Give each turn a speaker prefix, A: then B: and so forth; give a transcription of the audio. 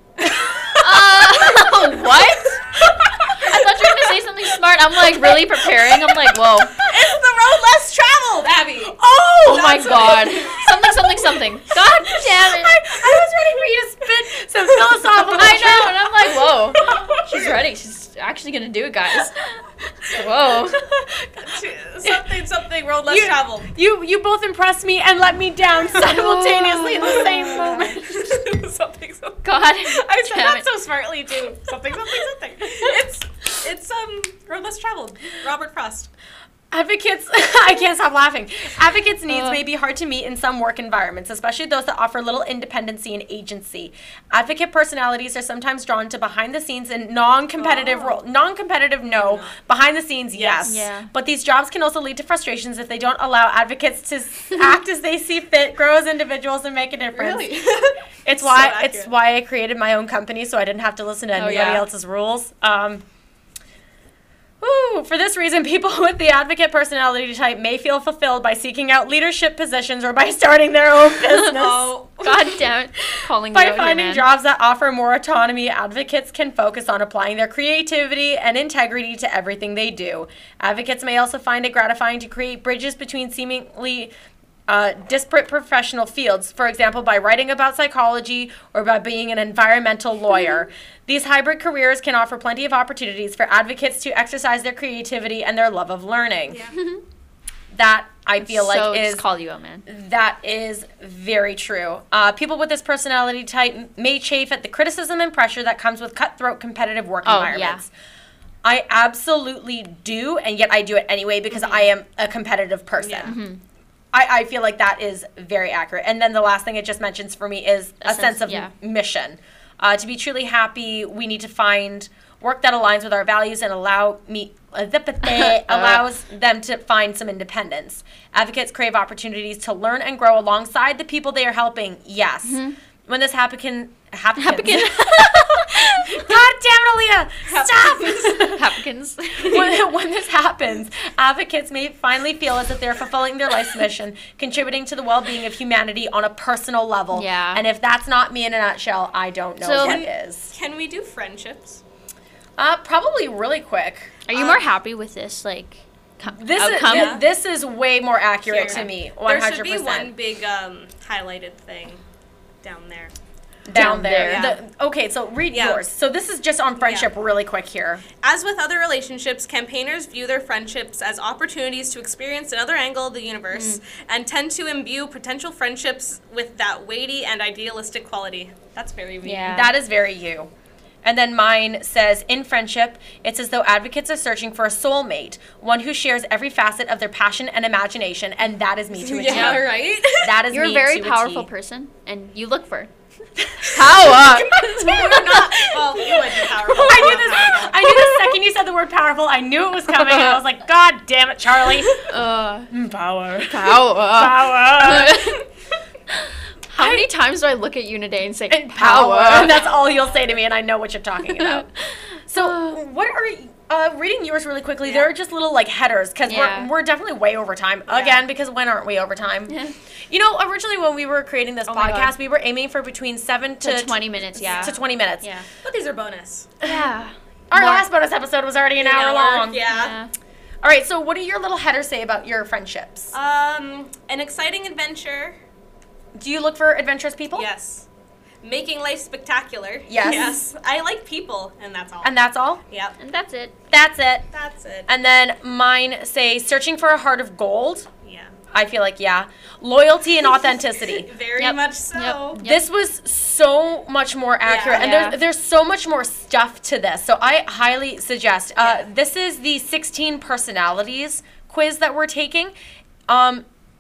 A: Uh, what? I thought you were gonna say something smart. I'm like really preparing. I'm like, whoa.
B: It's the road less traveled, Abby.
C: Oh,
A: Oh my
C: that's-
A: god. Something, something, something. God damn it.
C: I, I was ready for you to spit some philosophical.
A: I
C: truth.
A: know, and I'm like, whoa. She's ready. She's actually gonna do it, guys. Whoa.
B: something, something, road less
C: You-
B: traveled.
C: You you both impressed me and let me down simultaneously in the same moment.
B: something, something.
A: God.
B: I said
A: damn
B: that
A: it.
B: so smartly too. Something, something, something. It's it's um road less traveled. Robert Frost.
C: Advocates, I can't stop laughing. Advocates' needs
A: Ugh.
C: may be hard to meet in some work environments, especially those that offer little independency and agency. Advocate personalities are sometimes drawn to behind the scenes and non-competitive
B: Oh.
C: role. Non-competitive, no. Behind the scenes, yes.
A: Yeah.
C: But these jobs can also lead to frustrations if they don't allow advocates to s- act as they see fit, grow as individuals, and make a difference. It's
B: So
C: why it's
B: accurate. Oh,
C: why I created my own company, so I didn't have to listen to anybody
A: yeah.
C: else's rules. Um, whew, for this reason, people with the advocate personality type may feel fulfilled by seeking out leadership positions or by starting their own business.
B: Oh.
A: God damn it. Calling you
C: By
A: out here,
C: finding
A: man.
C: jobs that offer more autonomy, advocates can focus on applying their creativity and integrity to everything they do. Advocates may also find it gratifying to create bridges between seemingly uh, disparate professional fields, for example, by writing about psychology or by being an environmental lawyer. These hybrid careers can offer plenty of opportunities for advocates to exercise their creativity and their love of learning. That I feel
A: so
C: like is
A: just call you out, man.
C: that is very true. Uh, people with this personality type may chafe at the criticism and pressure that comes with cutthroat competitive work
A: Oh, yeah.
C: environments. I absolutely do, and yet I do it anyway because
A: Mm-hmm.
C: I am a competitive person.
B: Yeah.
C: I, I feel like that is very accurate. And then the last thing it just mentions for me is a, sense,
A: sense-
C: of
A: yeah.
C: mission. Uh, to be truly happy, we need to find work that aligns with our values and allow me uh, the- but they allows them to find some independence. Advocates crave opportunities to learn and grow alongside the people they are helping. Yes. When this Mm-hmm. happen happens.
A: Hapkins.
C: God damn it, Aaliyah! Stop!
A: Hapkins.
C: when, when this happens, advocates may finally feel as if they're fulfilling their life's mission, contributing to the well being of humanity on a personal level.
A: Yeah.
C: And if that's not me in a nutshell, I don't know
A: So-
C: what is.
B: Can we do friendships?
C: Uh, probably really quick.
A: Are you more happy with this, like, com-
C: This
A: outcome?
C: is thi- this is way more accurate
B: Here.
C: to me. One
B: There should
C: hundred
B: be one
C: percent
B: big um, highlighted thing down there.
C: down
A: down
C: there.
A: there.
C: The- okay, so read
B: Yeah.
C: yours. So this is just on friendship, really quick here.
B: As with other relationships, campaigners view their friendships as opportunities to experience another angle of the universe and tend to imbue potential friendships with that weighty and idealistic quality. That's very me.
A: Yeah.
C: That is very you. And then mine says, in friendship, it's as though advocates are searching for a soulmate, one who shares every facet of their passion and imagination, and that is me to a T.
B: Yeah, right?
C: That is
A: You're
C: me
A: a very
C: to
A: powerful
C: a T.
A: person, and you look for power.
B: We're not, well, you would be powerful.
C: I knew this. I knew the second you said the word powerful, I knew it was coming, and I was like, God damn it, Charlie!
A: uh,
C: Mm, Power,
A: power.
C: power,
A: How many times do I look at you in a day and say
C: and power. And that's all you'll say to me, and I know what you're talking about. So, what are y- uh, reading yours really quickly? There are just little like headers because
A: Yeah.
C: we're, we're definitely way over time again. Because when aren't we over time? You know, originally when we were creating this
A: Oh my
C: podcast,
A: God.
C: we were aiming for between seven to,
A: to 20 minutes, yeah.
C: to twenty minutes.
A: Yeah.
B: But these are bonus.
A: Yeah.
C: Our
A: More-
C: last bonus episode was already an, hour, long.
B: Yeah.
A: Yeah.
C: All right, so what do your little headers say about your friendships?
B: Um, an exciting adventure.
C: Do you look for adventurous people?
B: Yes. Making life spectacular.
C: Oh. Yes.
B: Yes. I like people, and that's all.
C: And that's all?
B: yep.
A: And that's it.
C: That's it.
B: That's it.
C: And then mine say searching for a heart of gold.
B: yeah.
C: I feel like, yeah. Loyalty and authenticity.
B: Very
A: Yep.
B: much so.
A: Yep.
C: This was so much more accurate, and
A: Yeah.
C: there's there's so much more stuff to this. So I highly suggest. Uh,
B: Yeah.
C: This is the 16 personalities quiz that we're taking. Um,